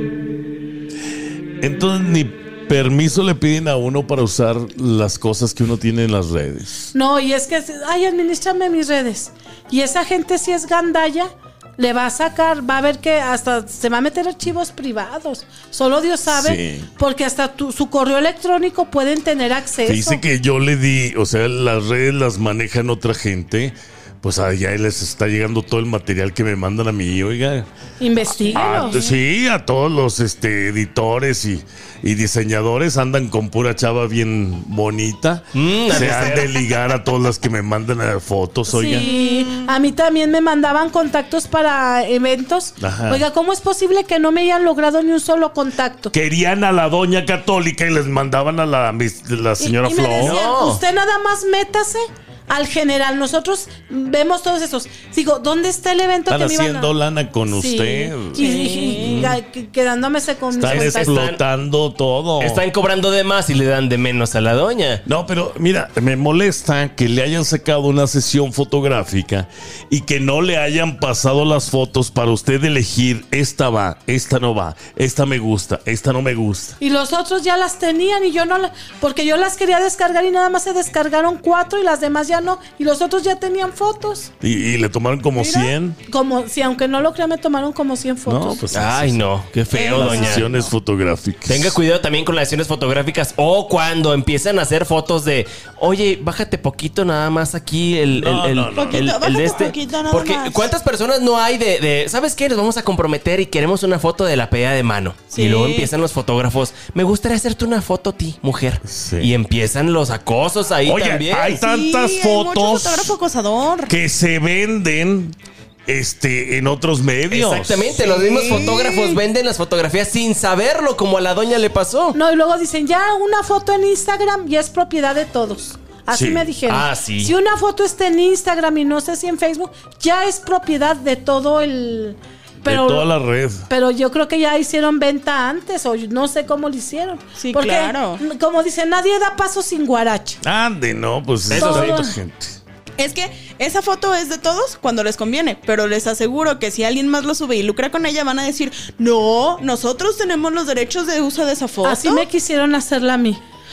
llego. Entonces ni permiso le piden a uno para usar las cosas que uno tiene en las redes. No, y es que, ay, administrame mis redes. Y esa gente si es gandalla, le va a sacar, va a ver que hasta se va a meter archivos privados. Solo Dios sabe, Sí. porque hasta tu- su correo electrónico pueden tener acceso. Dice que yo le di, o sea, las redes las manejan otra gente. Pues allá les está llegando todo el material que me mandan a mí, oiga. Ah, Investíguenos. sí, a todos los este, editores y, y diseñadores andan con pura chava bien bonita. Mm, ha Se de han de ligar a todas las que me mandan eh, fotos, oiga. Sí, a mí también me mandaban contactos para eventos. Ajá. Oiga, ¿cómo es posible que no me hayan logrado ni un solo contacto? querían a la doña católica y les mandaban a la, mis- la señora y, y me Flor. decían, No. usted nada más métase al general. Nosotros vemos todos esos. Digo, ¿dónde está el evento Están que me iban haciendo a- lana con Sí. usted. Y- y- y- y- quedándome ese con mis Están contactos. explotando todo. Están cobrando de más y le dan de menos a la doña. No, pero mira, me molesta que le hayan sacado una sesión fotográfica y que no le hayan pasado las fotos para usted elegir esta va, esta no va, esta me gusta, esta no me gusta. Y los otros ya las tenían y yo no la- porque yo las quería descargar y nada más se descargaron cuatro y las demás ya no. Y los otros ya tenían fotos. Y, y le tomaron como Mira, 100. Como si aunque no lo crea me tomaron como 100 fotos. No, pues Ay, no, qué feo, las doña. sesiones fotográficas. Tenga cuidado también con las sesiones fotográficas o cuando empiezan a hacer fotos de, oye, bájate poquito nada más aquí el, No, el- el- no, no, el- no. el Bájate de este. poquito nada Porque más. cuántas personas no hay de, de, ¿sabes qué? Nos vamos a comprometer y queremos una foto de la pelea de mano. Y Sí. luego empiezan los fotógrafos, me gustaría hacerte una foto a ti, mujer. Sí. Y empiezan los acosos ahí Oye, también. hay tantas Sí, hay mucho fotos fotógrafo acosador. que se venden este, en otros medios. Exactamente, los mismos fotógrafos venden las fotografías sin saberlo, como a la doña le pasó. No, y luego dicen, ya una foto en Instagram ya es propiedad de todos. Así Sí. me dijeron. Ah, sí. Si una foto está en Instagram y no sé si en Facebook, ya es propiedad de todo el... Pero, de toda la red. pero yo creo que ya hicieron venta antes o yo no sé cómo lo hicieron. Sí, claro. Como dicen, nadie da paso sin guarache. Ande, no, pues Eso está sí. mucha gente. Es que esa foto es de todos cuando les conviene, pero les aseguro que si alguien más lo sube y lucra con ella, van a decir, no, nosotros tenemos los derechos de uso de esa foto. Así me quisieron hacerla a mí.